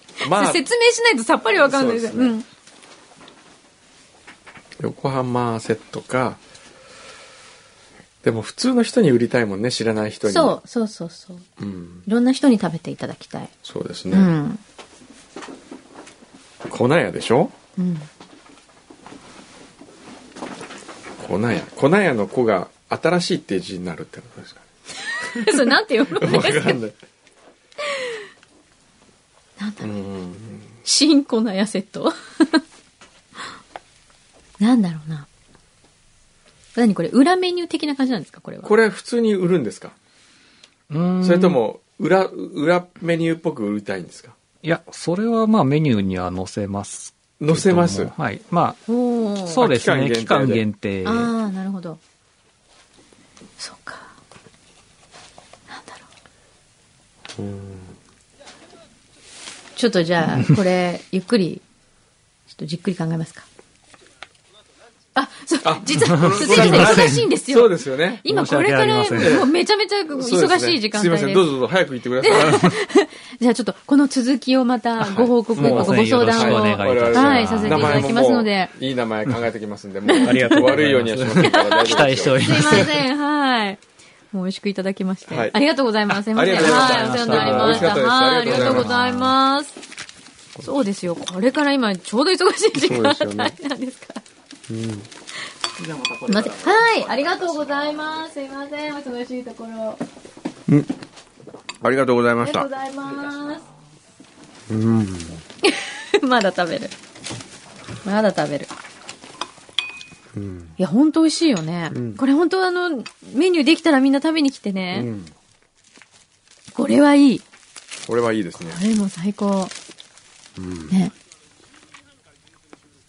まあ説明しないとさっぱりわかんないです。そうですねうん。横浜セットかでも普通の人に売りたいもんね知らない人にそう、そうそうそう。う、ん、いろんな人に食べていただきたい。そうですうね、ん。粉屋でしょうん。粉屋粉屋の子が新しいっていう字になるってことですか それなんて読むねの分か んないなんだろうう。ん新粉やセット なんだろうな。何これ裏メニュー的な感じなんですかこれは。これ普通に売るんですかそそれと。も裏裏メニューっぽく売りたいんですかいや、それはまあメニューには載せますけど載も。せますはい。まおーあ、そうですね。期期間間限限定。ああ、なるほど。そうか。なんだろう。ちょっとじゃあ、これ、ゆっくり、ちょっとじっくり考えますか。あ、そう、実は、すいません、忙しいんですよ。そうですよね今これか申ら、し訳ありませんもうめちゃめちゃ忙しい時間帯そうですねすいまです。せんどうぞどうぞ早く行ってくだ さいじゃあちょっと、この続きをまたご報告、はいごご相談もうぜひよろしくお願いいたしをます。我々はいさせていただきますので名前ももういい名前考えてきますんでもう ありがとうございます悪いようにはしませんから大丈夫です期よ待しておりすいま。ますせん、はい。もう美味しくいただきまして。はいありがとうございます。すいません。あはりい、がとうございおま世し話たになりました。美味しかったではい、すありがとうござあいます。そうですよ。これから今、ちょうど忙しい時間そうですよね帯なんですから。すいません。はい、ありがとうございます。すいません。お忙しいところ。ありがとうございあまりしがとたうございます。 まだ食べる。まだ食べる。いや、ほんと美味しいよね。これほんとあの、メニューできたらみんな食べに来てね。うんこれはいい。これはいいですねこれも最高。ね。